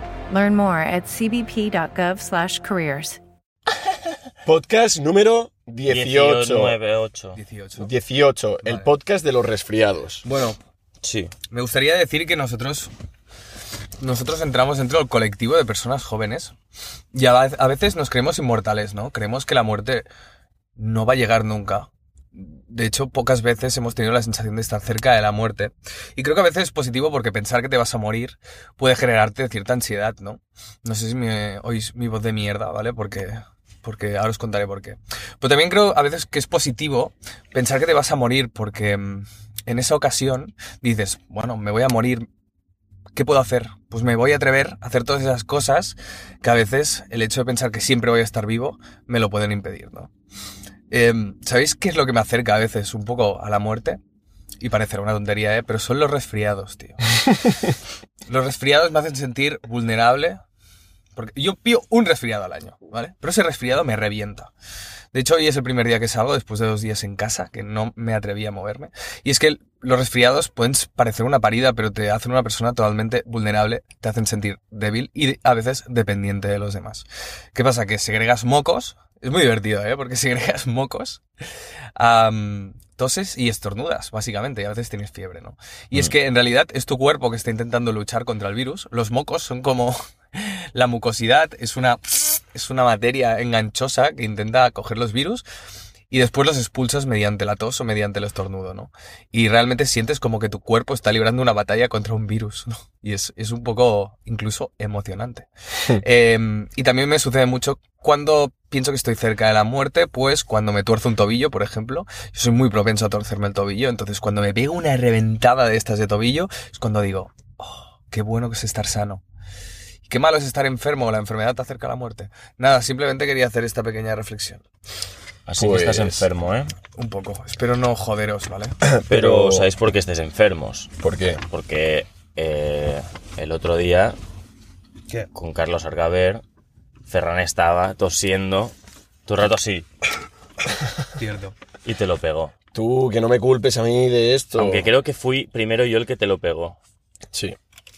Learn more at cbp.gov/careers. Podcast número 18. 19, 8. 18. 18, el Vale. podcast de los resfriados. Bueno, Sí. me gustaría decir que nosotros nosotros entramos dentro del colectivo de personas jóvenes y a, vez- a veces nos creemos inmortales, ¿no? Creemos que la muerte no va a llegar nunca. De hecho, pocas veces hemos tenido la sensación de estar cerca de la muerte. Y creo que a veces es positivo porque pensar que te vas a morir puede generarte cierta ansiedad, ¿no? No sé si me oís mi voz de mierda, ¿vale? Porque, porque ahora os contaré por qué. Pero también creo a veces que es positivo pensar que te vas a morir porque mm, en esa ocasión dices, bueno, me voy a morir, ¿qué puedo hacer? Pues me voy a atrever a hacer todas esas cosas que a veces el hecho de pensar que siempre voy a estar vivo me lo pueden impedir, ¿no? Em, ¿Sabéis qué es lo que me acerca a veces un poco a la muerte? Y parecerá una tontería, ¿eh? Pero son los resfriados, tío. los resfriados me hacen sentir vulnerable. Porque yo pío un resfriado al año, ¿vale? Pero ese resfriado me revienta. De hecho, hoy es el primer día que salgo después de dos días en casa, que no me atreví a moverme. Y es que los resfriados pueden parecer una parida, pero te hacen una persona totalmente vulnerable, te hacen sentir débil y a veces dependiente de los demás. ¿Qué pasa? Que segregas mocos. Es muy divertido, ¿eh? Porque segregas mocos, am, toses y estornudas, básicamente. Y a veces tienes fiebre, ¿no? Y es que en realidad es tu cuerpo que está intentando luchar contra el virus. Los mocos son como la mucosidad es una, es una materia enganchosa que intenta coger los virus y después los expulsas mediante la tos o mediante el estornudo, ¿no? Y realmente sientes como que tu cuerpo está librando una batalla contra un virus, ¿no? Y es, es un poco incluso emocionante. Eh, y también me sucede mucho cuando pienso que estoy cerca de la muerte, pues cuando me tuerzo un tobillo, por ejemplo, yo soy muy propenso a torcerme el tobillo, entonces cuando me pego una reventada de estas de tobillo, es cuando digo, oh, qué bueno que es estar sano. Y Qué malo es estar enfermo, la enfermedad te acerca a la muerte. Nada, simplemente quería hacer esta pequeña reflexión. Así Pues- que estás enfermo, ¿eh? Un poco. Espero no joderos, ¿vale? Pero ¿sabéis por qué estáis enfermos? ¿Por qué? Porque eh, el otro día, con Carlos Argaber, Ferran estaba tosiendo, tu rato así, Cierto. y te lo pegó. Tú, que no me culpes a mí de esto. Aunque creo que fui primero yo el que te lo pegó. Sí,